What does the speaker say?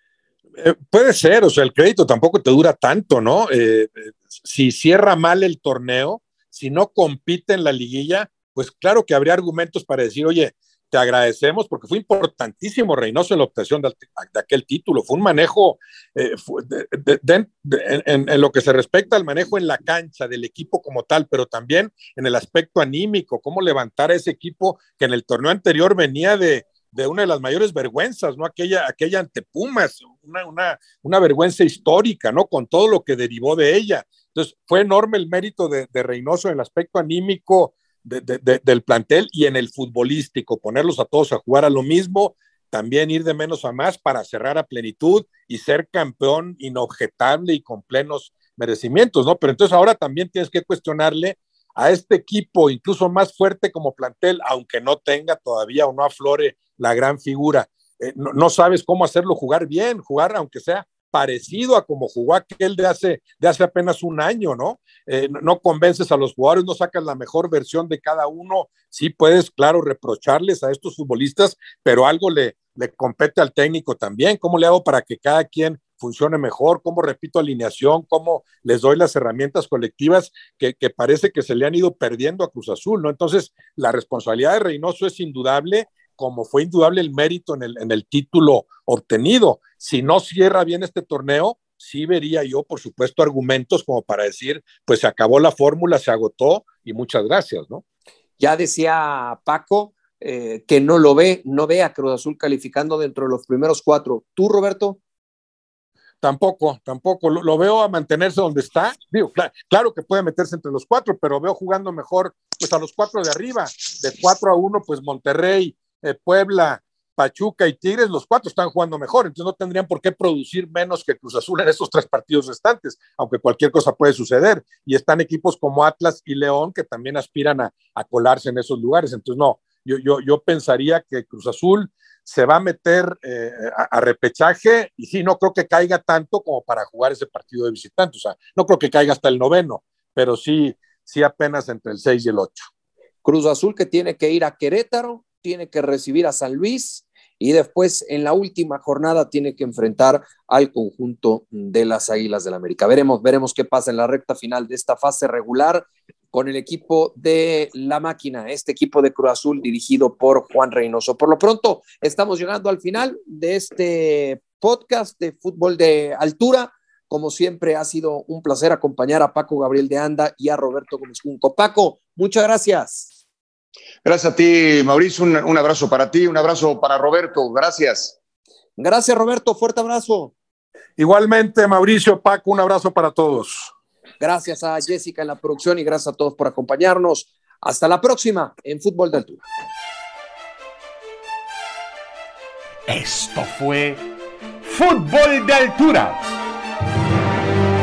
Eh, puede ser, o sea, el crédito tampoco te dura tanto, ¿no? si cierra mal el torneo, si no compite en la liguilla, pues claro que habría argumentos para decir, oye, te agradecemos porque fue importantísimo Reynoso en la obtención de, aquel título. Fue un manejo eh, en, lo que se respecta al manejo en la cancha del equipo como tal, pero también en el aspecto anímico, cómo levantar a ese equipo que en el torneo anterior venía de, una de las mayores vergüenzas, ¿no? Aquella, aquella ante Pumas, una, una, una, vergüenza histórica, ¿no? Con todo lo que derivó de ella. Entonces, fue enorme el mérito de, de Reynoso en el aspecto anímico, del plantel y en el futbolístico, ponerlos a todos a jugar a lo mismo, también ir de menos a más para cerrar a plenitud y ser campeón inobjetable y con plenos merecimientos, ¿no? Pero entonces ahora también tienes que cuestionarle a este equipo, incluso más fuerte como plantel, aunque no tenga todavía o no aflore la gran figura. Eh, no, no, sabes cómo hacerlo jugar bien, jugar aunque sea parecido a como jugó aquel de hace, de hace apenas un año, ¿no? Eh, ¿no? convences a los jugadores, no sacas la mejor versión de cada uno. Sí puedes, claro, reprocharles a estos futbolistas, pero algo le, le compete al técnico también. ¿Cómo le hago para que cada quien funcione mejor? ¿Cómo repito alineación? ¿Cómo les doy las herramientas colectivas que, que parece que se le han ido perdiendo a Cruz Azul, ¿no? Entonces, la responsabilidad de Reynoso es indudable como fue indudable el mérito en el, en el título obtenido. Si no cierra bien este torneo, sí vería yo, por supuesto, argumentos como para decir, pues se acabó la fórmula, se agotó y muchas gracias, ¿no? Ya decía Paco eh, que no lo ve, no ve a Cruz Azul calificando dentro de los primeros cuatro. ¿Tú, Roberto? Tampoco, tampoco. Lo, veo a mantenerse donde está. Digo, claro, que puede meterse entre los cuatro, pero veo jugando mejor pues a los cuatro de arriba. De cuatro a uno, pues Monterrey, eh, Puebla, Pachuca y Tigres, los cuatro están jugando mejor, entonces no tendrían por qué producir menos que Cruz Azul en estos tres partidos restantes, aunque cualquier cosa puede suceder. Y están equipos como Atlas y León que también aspiran a, colarse en esos lugares. Entonces, no, yo, yo, yo pensaría que Cruz Azul se va a meter eh, a, repechaje y sí, no creo que caiga tanto como para jugar ese partido de visitante. O sea, no creo que caiga hasta el noveno, pero sí, sí apenas entre el 6 y el 8. Cruz Azul que tiene que ir a Querétaro, tiene que recibir a San Luis y después en la última jornada tiene que enfrentar al conjunto de las Águilas del la América. Veremos, veremos qué pasa en la recta final de esta fase regular con el equipo de la máquina, este equipo de Cruz Azul dirigido por Juan Reynoso. Por lo pronto, estamos llegando al final de este podcast de fútbol de altura. Como siempre, ha sido un placer acompañar a Paco Gabriel de Anda y a Roberto Gómez Junco. Paco, muchas gracias. Gracias a ti, Mauricio. Un, abrazo para ti, un abrazo para Roberto. Gracias. Gracias, Roberto. Fuerte abrazo. Igualmente, Mauricio, Paco, un abrazo para todos. Gracias a Jessica en la producción y gracias a todos por acompañarnos. Hasta la próxima en Fútbol de Altura. Esto fue Fútbol de Altura